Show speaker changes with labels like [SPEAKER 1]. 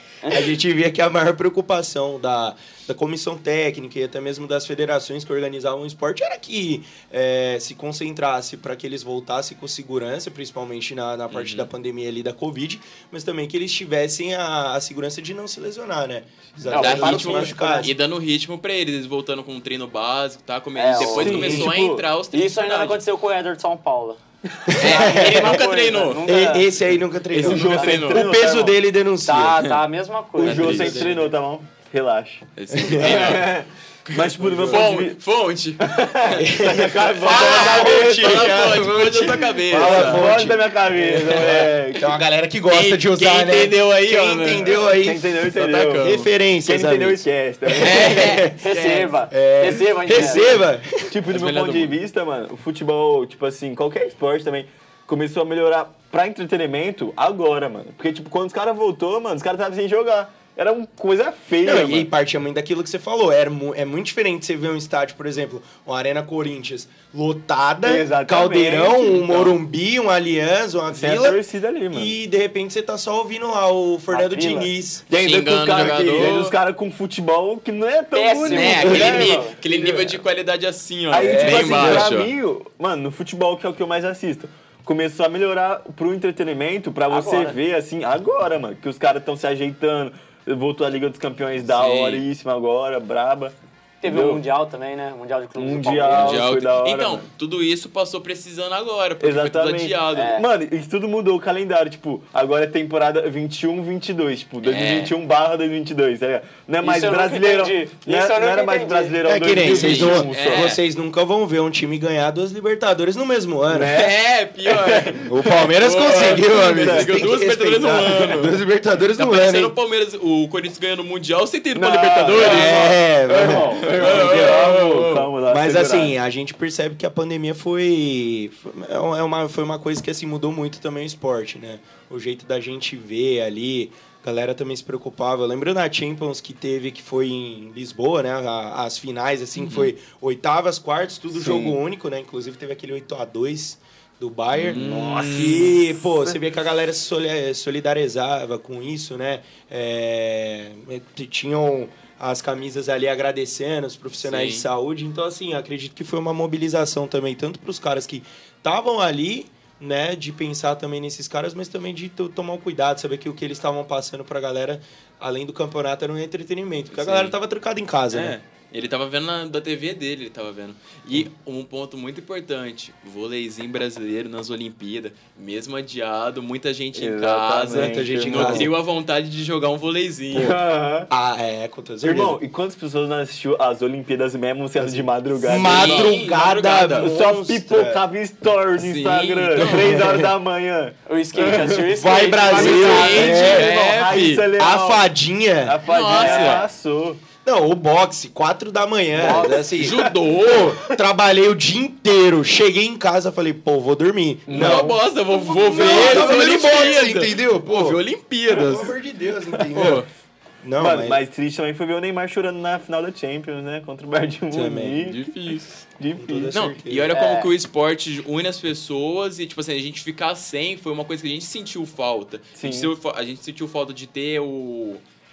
[SPEAKER 1] A gente via que a maior preocupação da, da comissão técnica e até mesmo das federações que organizavam o esporte era que eh, se concentrasse para que eles voltassem com segurança, principalmente na, na parte da pandemia ali da Covid, mas também que eles tivessem a, a segurança de não se lesionar, né? Os
[SPEAKER 2] Não,
[SPEAKER 1] atletas
[SPEAKER 3] Dá
[SPEAKER 2] para
[SPEAKER 1] não é
[SPEAKER 2] o
[SPEAKER 1] se
[SPEAKER 3] ritmo,
[SPEAKER 1] machucarem.
[SPEAKER 3] né? e dando ritmo pra eles, eles voltando com um treino básico, tá? Come...
[SPEAKER 2] É,
[SPEAKER 3] Depois
[SPEAKER 4] sim,
[SPEAKER 3] começou
[SPEAKER 4] tipo,
[SPEAKER 3] a entrar os treinos.
[SPEAKER 2] Isso ainda não
[SPEAKER 3] de verdade. É,
[SPEAKER 2] aconteceu com o Eder de São Paulo.
[SPEAKER 3] Ele nunca
[SPEAKER 2] Coisa,
[SPEAKER 3] treinou.
[SPEAKER 2] nunca-
[SPEAKER 1] E- É. Esse aí nunca treinou.
[SPEAKER 4] Esse jogo
[SPEAKER 3] nunca
[SPEAKER 4] sem
[SPEAKER 3] treinou.
[SPEAKER 4] treino,
[SPEAKER 1] O peso
[SPEAKER 4] irmão?
[SPEAKER 1] dele denuncia.
[SPEAKER 2] Tá, tá, a mesma
[SPEAKER 4] O
[SPEAKER 2] coisa.
[SPEAKER 4] jogo
[SPEAKER 3] triste,
[SPEAKER 4] sem
[SPEAKER 3] né?
[SPEAKER 4] treinou, tá bom? Relaxa.
[SPEAKER 3] Esse treino.
[SPEAKER 4] Mas, tipo, do meu ponto de
[SPEAKER 3] Fonte,
[SPEAKER 4] vista.
[SPEAKER 3] fonte.
[SPEAKER 1] fonte, Fala, fonte.
[SPEAKER 3] Fala, fonte, fala, fonte, fonte da tua cabeça.
[SPEAKER 4] Fala, Fora da minha cabeça, é.
[SPEAKER 1] Tem uma então galera que gosta
[SPEAKER 3] Quem-
[SPEAKER 1] de usar,
[SPEAKER 3] quem
[SPEAKER 1] né?
[SPEAKER 3] entendeu aí,
[SPEAKER 1] Quem
[SPEAKER 3] ó, né?
[SPEAKER 1] entendeu aí?
[SPEAKER 4] Quem entendeu,
[SPEAKER 3] Tá
[SPEAKER 4] entendeu.
[SPEAKER 3] atacando.
[SPEAKER 4] Quem
[SPEAKER 1] Referências,
[SPEAKER 4] não entendeu,
[SPEAKER 1] amigos.
[SPEAKER 4] esquece. Tá bom?
[SPEAKER 2] Receba.
[SPEAKER 1] É.
[SPEAKER 2] Receba, gente.
[SPEAKER 1] Receba!
[SPEAKER 3] Mas
[SPEAKER 4] Tipo, do meu
[SPEAKER 3] melhor
[SPEAKER 4] ponto
[SPEAKER 3] do
[SPEAKER 4] de
[SPEAKER 3] mundo.
[SPEAKER 4] vista, mano, o futebol, tipo assim, qualquer esporte também, começou a melhorar pra entretenimento agora, mano. Porque, tipo, quando os caras voltou, mano, os caras estavam sem jogar. Era uma coisa feia,
[SPEAKER 1] Não,
[SPEAKER 4] mano.
[SPEAKER 1] e partia muito daquilo que você falou. Era mu- é muito diferente você ver um estádio, por exemplo, uma Arena Corinthians lotada,
[SPEAKER 4] Exatamente,
[SPEAKER 1] Caldeirão, um
[SPEAKER 4] então.
[SPEAKER 1] Morumbi, um Aliança, uma
[SPEAKER 4] Sem a
[SPEAKER 1] Vila.
[SPEAKER 4] torcida ali, mano.
[SPEAKER 1] E de repente você tá só ouvindo lá o Fernando
[SPEAKER 4] Vila.
[SPEAKER 1] Diniz.
[SPEAKER 4] E ainda com os
[SPEAKER 3] Xingando
[SPEAKER 4] caras que-
[SPEAKER 3] jogador.
[SPEAKER 4] e ainda os caras com futebol que não é tão
[SPEAKER 2] Péssimo,
[SPEAKER 4] bonito.
[SPEAKER 3] Né,
[SPEAKER 4] né,
[SPEAKER 3] aquele, ni-
[SPEAKER 4] mano?
[SPEAKER 3] aquele nível de qualidade assim, ó.
[SPEAKER 4] Aí, tipo
[SPEAKER 3] bem
[SPEAKER 4] assim,
[SPEAKER 3] baixo.
[SPEAKER 4] pra mim, o- mano, no futebol, que é o que eu mais assisto, começou a melhorar pro entretenimento, pra você
[SPEAKER 2] Agora.
[SPEAKER 4] ver, assim, agora, mano, que os caras estão se ajeitando. Voltou a Liga dos Campeões da
[SPEAKER 3] Sim.
[SPEAKER 4] horíssima agora, braba.
[SPEAKER 2] Teve
[SPEAKER 4] Entendeu?
[SPEAKER 2] o Mundial também, né? Mundial de clubes do
[SPEAKER 4] Mundial.
[SPEAKER 2] Palmeiras.
[SPEAKER 3] De
[SPEAKER 4] foi
[SPEAKER 3] alto-
[SPEAKER 4] da hora,
[SPEAKER 3] então,
[SPEAKER 4] mano.
[SPEAKER 3] tudo isso passou precisando agora, porque foi tudo
[SPEAKER 4] Exatamente.
[SPEAKER 3] adiado.
[SPEAKER 2] É.
[SPEAKER 4] Mano, e tudo mudou o calendário. Tipo, agora é temporada 21, 22. Tipo, 2021 barra 2022. Tá ligado? Não é mais
[SPEAKER 2] Isso eu nunca
[SPEAKER 4] brasileiro.
[SPEAKER 2] entendi.
[SPEAKER 4] Não,
[SPEAKER 2] Isso eu
[SPEAKER 4] é, não
[SPEAKER 2] nunca
[SPEAKER 4] era mais
[SPEAKER 2] entendi.
[SPEAKER 4] brasileiro.
[SPEAKER 1] É que nem, vocês, não-
[SPEAKER 4] 2021 só.
[SPEAKER 3] é.
[SPEAKER 1] vocês nunca vão ver um time ganhar duas Libertadores no mesmo ano.
[SPEAKER 4] Né?
[SPEAKER 3] É, pior.
[SPEAKER 1] O Palmeiras
[SPEAKER 3] Pô,
[SPEAKER 1] conseguiu, amigo.
[SPEAKER 3] conseguiu
[SPEAKER 1] Tem que
[SPEAKER 3] duas Libertadores no
[SPEAKER 1] respeitar.
[SPEAKER 3] ano.
[SPEAKER 1] Duas Libertadores
[SPEAKER 3] Tá
[SPEAKER 1] no ano,
[SPEAKER 3] parecendo o
[SPEAKER 1] hein?
[SPEAKER 3] Palmeiras, o Corinthians ganhando o Mundial sem ter ido pra
[SPEAKER 4] Não,
[SPEAKER 3] Libertadores.
[SPEAKER 1] É, mano.
[SPEAKER 4] Irmão, irmão, calma lá,
[SPEAKER 1] Mas
[SPEAKER 4] segurar.
[SPEAKER 1] assim, a gente percebe que a pandemia foi. foi- É uma, foi uma coisa que assim, mudou muito também o esporte, né? O jeito da gente ver ali. A galera também se preocupava. Lembra na Champions que teve, que foi em Lisboa, né? A- As finais, assim, que foi oitavas, quartos, tudo jogo único, né? Inclusive teve aquele 8x2 do Bayern. Nossa! E, pô, você vê que a galera se soli- eh, solidarizava com isso, né? É, t- Tinham as camisas ali agradecendo os profissionais
[SPEAKER 3] Sim.
[SPEAKER 1] de saúde. Então, assim, acredito que foi uma mobilização também, tanto para os caras que estavam ali, né, de pensar também nesses caras, mas também de to- tomar um cuidado, saber que o que eles estavam passando para a galera, além do campeonato, era um entretenimento. Porque a
[SPEAKER 3] Sim.
[SPEAKER 1] galera tava trancada em casa,
[SPEAKER 3] É,
[SPEAKER 1] né?
[SPEAKER 3] ele tava vendo na, da TV dele, ele tava vendo. E um ponto muito importante, vôleizinho brasileiro nas Olimpíadas, mesmo adiado, muita gente em casa,
[SPEAKER 4] Exatamente,
[SPEAKER 1] muita gente em casa.
[SPEAKER 3] nutriu a vontade de jogar um vôleizinho.
[SPEAKER 4] Aham.
[SPEAKER 1] Ah, é, com toda certeza.
[SPEAKER 4] Irmão, e quantas pessoas não assistiu as Olimpíadas mesmo sendo de madrugada?
[SPEAKER 3] Madru-
[SPEAKER 1] madrugada,
[SPEAKER 3] madrugada.
[SPEAKER 4] Só
[SPEAKER 1] monstra.
[SPEAKER 4] pipocava stories no
[SPEAKER 3] Sim,
[SPEAKER 4] Instagram,
[SPEAKER 3] então.
[SPEAKER 4] 3 horas da manhã.
[SPEAKER 2] O skate, assistiu o skate.
[SPEAKER 1] Vai, Brasil!
[SPEAKER 3] É,
[SPEAKER 4] Irmão,
[SPEAKER 3] é,
[SPEAKER 4] Raíssa
[SPEAKER 3] fi.
[SPEAKER 4] Leal.
[SPEAKER 1] A fadinha.
[SPEAKER 4] A fadinha
[SPEAKER 3] Nossa.
[SPEAKER 4] passou.
[SPEAKER 1] Não, o boxe, quatro da manhã.
[SPEAKER 2] Boxe.
[SPEAKER 1] Assim,
[SPEAKER 3] Judô!
[SPEAKER 1] trabalhei o dia inteiro. Cheguei em casa, falei, pô, vou dormir.
[SPEAKER 3] Não, bosta, vou, vou ver
[SPEAKER 1] eu tava
[SPEAKER 3] as
[SPEAKER 1] vendo
[SPEAKER 3] Olimpíadas.
[SPEAKER 1] boxe, entendeu? Pô.
[SPEAKER 3] Vou ver Olimpíadas.
[SPEAKER 1] de Deus, entendeu?
[SPEAKER 3] Pô,
[SPEAKER 1] Não,
[SPEAKER 4] Mano,
[SPEAKER 1] mas...
[SPEAKER 4] mas triste também foi ver o Neymar chorando na final da Champions, né? Contra o Bayern de
[SPEAKER 1] Também.
[SPEAKER 4] Munique.
[SPEAKER 3] difícil.
[SPEAKER 4] Difícil.
[SPEAKER 3] Não,
[SPEAKER 1] certeza.
[SPEAKER 3] e olha
[SPEAKER 2] É.
[SPEAKER 3] como que o esporte une as pessoas e, tipo assim, a gente ficar sem foi uma coisa que a gente sentiu falta. A gente
[SPEAKER 4] Sim.
[SPEAKER 3] sentiu, fa- a gente sentiu falta de ter o.